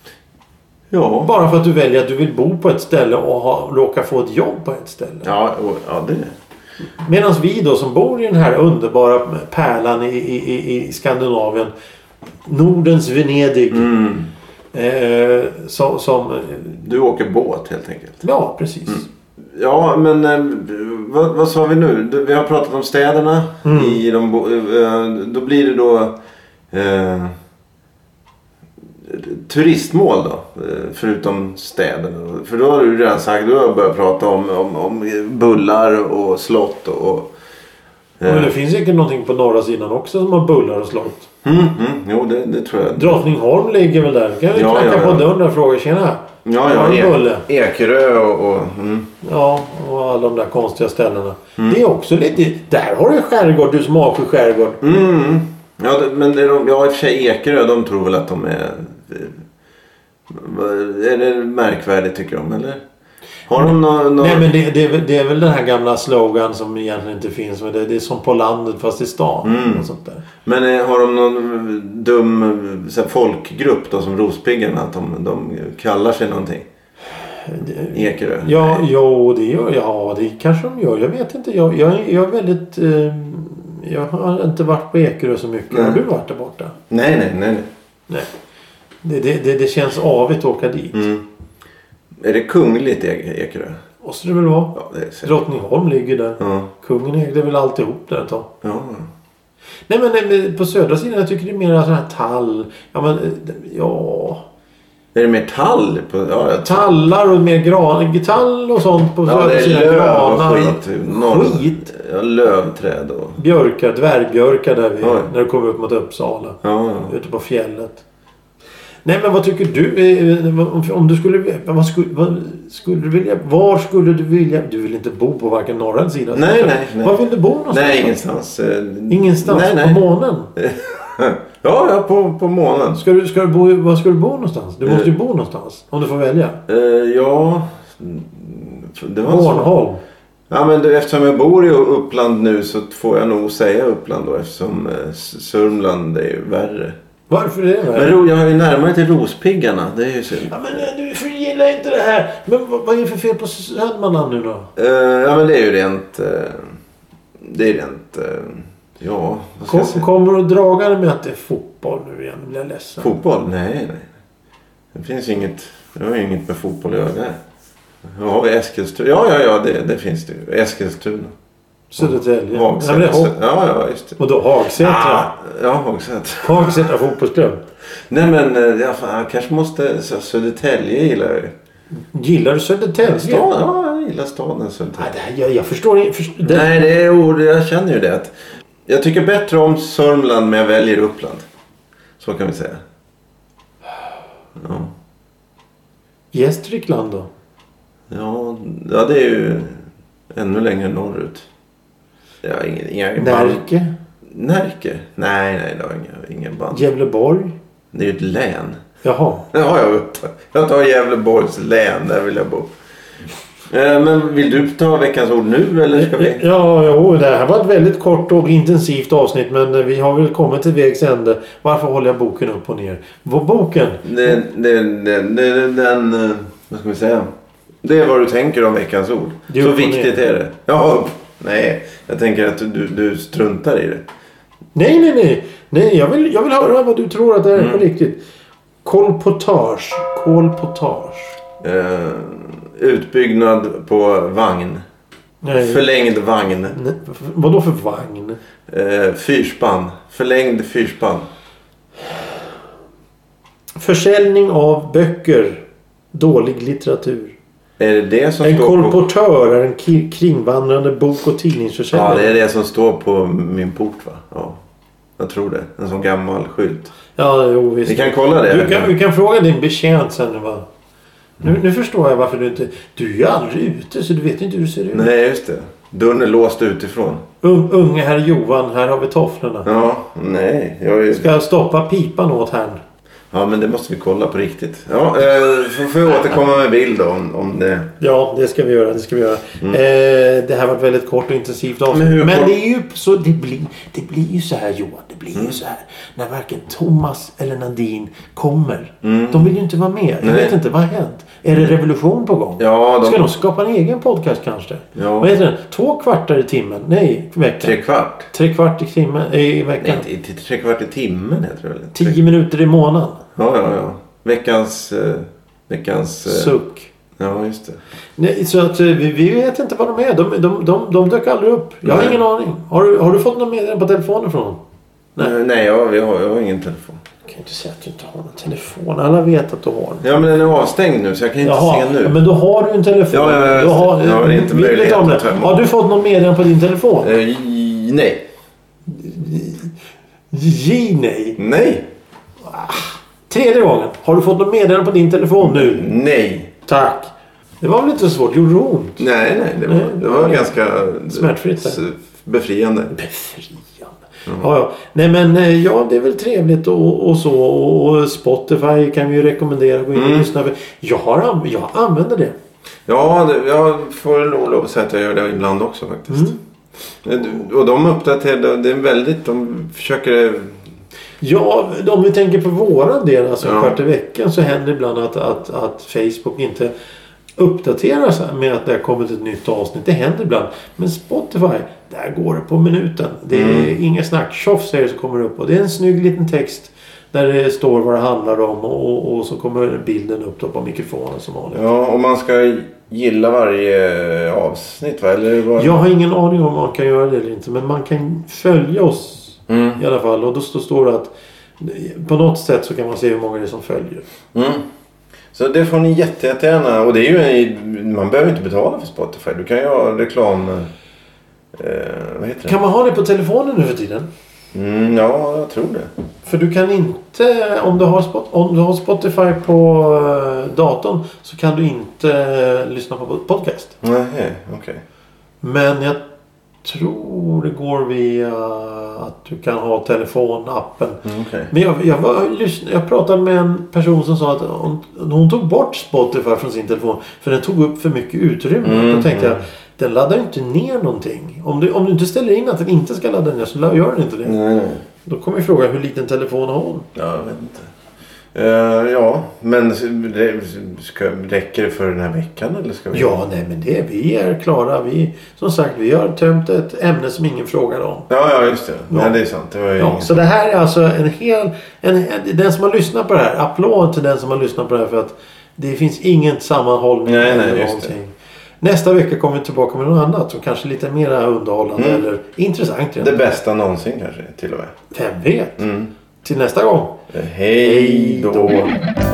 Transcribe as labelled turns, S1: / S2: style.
S1: Ja.
S2: Bara för att du väljer att du vill bo på ett ställe och ha, råkar få ett jobb på ett ställe.
S1: Ja, och- ja det.
S2: Medan vi då som bor i den här underbara pärlan i, i, i- i Skandinavien. Nordens Venedig.
S1: Mm.
S2: Eh, som, som...
S1: Du åker båt helt enkelt.
S2: Ja, precis.
S1: Mm. Ja, men eh, vad, vad sa vi nu? Du- Vi har pratat om städerna. I de, bo- eh, då blir det då eh, turistmål då. eh, Förutom städerna. För då har du redan sagt, du har börjat prata om, om, om bullar och slott och... eh,
S2: Men det finns säkert någonting på norra sidan också som har bullar och slott.
S1: mm, mm, jo, det, det tror jag.
S2: Drottningholm ligger väl där. Kan vi
S1: Ja,
S2: knacka
S1: ja, ja.
S2: på dörren där och fråga tjena.
S1: Ja,
S2: Har
S1: ja,
S2: du
S1: ek,
S2: bulle?
S1: Ekerö och... och mm.
S2: Ja, och alla de där konstiga ställena. Det är också lite... Där har du skärgård, du som avskyr skärgård.
S1: Mm. Ja, det- men det är de, ja, i och för sig Ekerö, de tror väl att de är... va- Är det märkvärdigt tycker de, eller? Har de någon...
S2: Nej men det, det, är väl- det är väl den här gamla slogan som egentligen inte finns. Men det, det är som på landet fast i stan.
S1: Mm.
S2: Och sånt där.
S1: men eh, har de någon dum så här, folkgrupp då som Rospiggarna? Att de, de kallar sig någonting? Ekerö?
S2: Ja, jo, det gör Ja, det kanske de gör. Jag vet inte. Jag, jag, jag är väldigt... Eh, jag har inte varit på Ekerö så mycket.
S1: Nej.
S2: Har du varit där borta?
S1: Nej, nej, nej. nej.
S2: Nej. Det, det, det, det känns avigt att åka dit.
S1: Mm. Är det kungligt E- Ekerö?
S2: Måste det väl vara?
S1: Ja, det är säkert.
S2: Drottningholm ligger där.
S1: Ja.
S2: Kungen ägde väl alltihop där ett tag.
S1: ja.
S2: Nej men nej, men på södra sidan jag tycker det är mer sån här tall. Ja men eh, ja.
S1: Är det mer tall? På, ja, jag
S2: Tallar och mer gran. Tall och sånt på
S1: Ja,
S2: södra
S1: det är
S2: sidan.
S1: löv och
S2: Granar.
S1: skit. typ. Norr,
S2: Skit?
S1: Ja, lövträd och...
S2: Björkar, dvärgbjörkar där vi,
S1: Oj.
S2: när du kommer upp mot Uppsala.
S1: Ja, ja.
S2: Ute på fjället. Nej men vad tycker du? eh, om- Om du skulle, vad skulle, vad skulle du vilja? Var skulle du vilja? Du vill inte bo på varken norra eller sidan?
S1: Nej, nej, nej.
S2: Var vill du bo någonstans?
S1: Nej, ingenstans. eh,
S2: Ingenstans?
S1: Nej,
S2: På
S1: nej.
S2: månen?
S1: Ja, ja, på, på månen.
S2: Ska du, ska du bo, i- var ska du bo någonstans? Du måste ju bo någonstans. Om du får välja.
S1: Eh, ja... mm, Det var en svår-
S2: Bornholm.
S1: Ja, men du, eftersom jag bor i Uppland nu så får jag nog säga Uppland då eftersom eh, S- Sörmland är ju värre.
S2: Varför är det?
S1: Men ro, jag är ju närmare till Rospiggarna. Det är ju synd.
S2: Ja, men eh, du för gillar inte det här. Men vad, vad är det för fel på Södermanland nu då?
S1: Eh, ja, men det är ju rent... eh, det är rent... eh, ja, vad ska
S2: Kom,
S1: jag säga?
S2: kommer du dragande med att det är fotboll nu igen? Nu blir jag ledsen.
S1: Fotboll? Nej, nej. Det finns inget. Jag har inget med fotboll att göra där. Ja, har vi Eskilstuna? Ja, ja, ja, det, det finns det ju. Eskilstuna.
S2: Södertälje. Ja, men det är
S1: Hagsätra.
S2: hopp.
S1: Ja, ja, just det.
S2: Och då Hagsätra.
S1: Ah, ja, Hagsätra.
S2: Hagsätra fotbollsklubb.
S1: Nej, men eh, ja, fan, jag kanske måste... Så, Södertälje gillar jag ju.
S2: Gillar du Södertälje?
S1: Staden? Ja, jag gillar staden
S2: Nej,
S1: Södertälje.
S2: det här, jag, jag förstår inte. Först, det,
S1: Nej, det är ord. Jag känner ju det. Att jag tycker bättre om Sörmland, men jag väljer Uppland. Så kan vi säga. Ja.
S2: Gästrikland då?
S1: Ja, ja det är ju ännu längre norrut. Jag har ingen, inga band.
S2: Närke?
S1: Närke? Nej, nej, det har inga, ingen band.
S2: Gävleborg?
S1: Det är ju ett län.
S2: Jaha.
S1: Ja, jag, vet. jag tar Gävleborgs län, där vill jag bo. Eh, Men vill du ta veckans ord nu eller ska vi?
S2: Ja, jo, det här var ett väldigt kort och intensivt avsnitt men vi har väl kommit till vägs ände. Varför håller jag boken upp och ner? Vår boken?
S1: Den, den, den, den, den, eh, vad ska vi säga? Det är vad du tänker om veckans ord.
S2: Det är
S1: Så
S2: upp och ner.
S1: viktigt är det. Ja, upp. nej, jag tänker att du, du struntar i det.
S2: Nej, nej, nej. nej jag, vill, jag vill höra vad du tror att det är på riktigt. Kolpotage. Kolpotage.
S1: Eh, utbyggnad på vagn.
S2: Nej.
S1: Förlängd vagn.
S2: nej. Vadå för vagn?
S1: Eh, fyrspann. Förlängd fyrspann.
S2: Försäljning av böcker. Dålig litteratur.
S1: Är det det som
S2: En
S1: står på...
S2: kolportör är en ki- kringvandrande bok och
S1: Ja,
S2: tidningsförsäljare.
S1: det är det som står på min port va? Ja, jag tror det. En sån gammal skylt.
S2: Ja, jo, visst.
S1: Vi kan kolla det.
S2: Du kan, du kan fråga din betjänt sen. Va? Nu, nu förstår jag varför du inte... Du är ju aldrig ute så du vet inte hur du ser ut.
S1: Nej, just det. Dörren är låst utifrån.
S2: Un, unge herr Johan, här har vi tofflorna.
S1: Ja, nej. Jag är...
S2: Ska jag stoppa pipan åt här?
S1: Ja, men det måste vi kolla på riktigt. Ja, eh, får får jag återkomma med bild då, om, om det.
S2: Ja, det ska vi göra. Det, ska vi göra. Eh, det här var ett väldigt kort och intensivt avsnitt.
S1: Mm. Men hur-
S2: Men, det är ju så... Det blir, det blir ju så här Johan. Det blir ju
S1: Mm.
S2: så här. När varken Thomas eller Nadine kommer. De vill ju inte vara med. Jag
S1: Mm. Nej.
S2: vet inte. Vad har hänt? Är det revolution på gång?
S1: Ja, de-
S2: Ska de skapa en egen podcast kanske?
S1: Ja.
S2: Vad heter den? Två kvartar i timmen? Nej, i veckan.
S1: Tre kvart?
S2: Tre kvart i timmen eh, i veckan.
S1: Nej, inte- inte tre kvart i timmen heter det väl? Tre-
S2: Tio minuter i månaden.
S1: Ja, ja, ja. Veckans... Eh, veckans... Eh,
S2: Suck.
S1: Ja, just det.
S2: Nej, så att eh, vi, vi vet inte vad de är. De, de, de, de dök aldrig upp. Jag har
S1: Nej.
S2: ingen aning. Har du, har du fått någon meddelande på telefonen från dem? Nej.
S1: Eh, Nej, nej jag, jag, har, jag har ingen telefon.
S2: Jag kan ju inte säga att du inte har någon telefon. Alla vet att du har den.
S1: Ja, men den är avstängd nu så jag kan inte
S2: Jaha,
S1: se nu.
S2: men då har du en telefon.
S1: Ja, ja, ja,
S2: du
S1: just det.
S2: har,
S1: Jag har inte
S2: vi vet
S1: möjlighet
S2: om det.
S1: att ta emot.
S2: Har du fått någon meddelande på din telefon?
S1: Eh, j- nej.
S2: J nej.
S1: Nej.
S2: Tredje gången. Har du fått någon meddelande på din telefon
S1: Mm.
S2: nu?
S1: Nej.
S2: Tack. Det var väl inte så svårt? Gjorde det ont?
S1: Nej, nej. Det var, det var ganska... eh,
S2: Smärtfritt,
S1: s- Befriande.
S2: Befriande. Ja, ja. Nej men eh, ja, det är väl trevligt och, och så. Och Spotify kan vi ju rekommendera. Gå in och lyssna. Jag, har, anv- jag använder det.
S1: Ja, det, jag får nog lov att säga att jag gör det ibland också
S2: Mm.
S1: faktiskt. Eh, Och de uppdaterar, det är väldigt, de försöker... eh,
S2: Ja, om vi tänker på våran del, alltså
S1: Ja.
S2: kvart i veckan, så händer ibland att, att, att Facebook inte uppdaterar sig med att det har kommit ett nytt avsnitt. Det händer ibland. Men Spotify, där går det på minuten. Det är inga snack. Tjoff säger det så kommer det upp. Och det är en snygg liten text där det står vad det handlar om och, och, och så kommer bilden upp då på mikrofonen som vanligt.
S1: Ja, och man ska gilla varje eh, avsnitt va? Eller är det bara...
S2: Jag har ingen aning om man kan göra det eller inte. Men man kan följa oss
S1: Mm.
S2: i alla fall. Och då står- står det att på något sätt så kan man se hur många det är som följer.
S1: Mm. Så det får ni jätte- jättegärna. Och det är ju en, man behöver inte betala för Spotify. Du kan ju ha reklam... Eh, vad heter det?
S2: Kan man ha det på telefonen nu för tiden?
S1: Mm, ja, jag tror det.
S2: För du kan inte, om du har, Spot, om du har Spotify på eh, datorn så kan du inte eh, lyssna på podcast.
S1: Nej, okej.
S2: Men jag tror det går via att du kan ha telefonappen.
S1: Mm, okej.
S2: Men jag, jag, var, lyssn- jag pratade med en person som sa att hon, hon tog bort Spotify från sin telefon för den tog upp för mycket utrymme.
S1: Mm,
S2: Då tänkte jag, den laddar ju inte ner någonting. Om du, om du inte ställer in att den inte ska ladda ner så la- gör den inte det.
S1: Nej, nej.
S2: Då kommer ju frågan hur liten telefon har hon?
S1: Ja, jag vet inte. Eh, ja, men det- ska, räcker det för den här veckan eller ska vi?
S2: Ja, nej men det, vi är klara. Vi, som sagt, vi har tömt ett ämne som ingen frågar om.
S1: Ja, ja just det. Nej, det är sant. Det var ju
S2: Ja,
S1: ingen-
S2: så det här är alltså en hel... En, den som har lyssnat på det här, applåd till den som har lyssnat på det här för att det finns ingen sammanhållning.
S1: Nej, nej,
S2: eller
S1: just
S2: någonting. Nästa vecka kommer vi tillbaka med något annat som kanske är lite mer underhållande eller intressant.
S1: Mm. Det Mm.
S2: rent.
S1: bästa någonsin kanske till och med.
S2: Vem vet? Till nästa gång.
S1: Eh, Hej då.
S2: Hej då.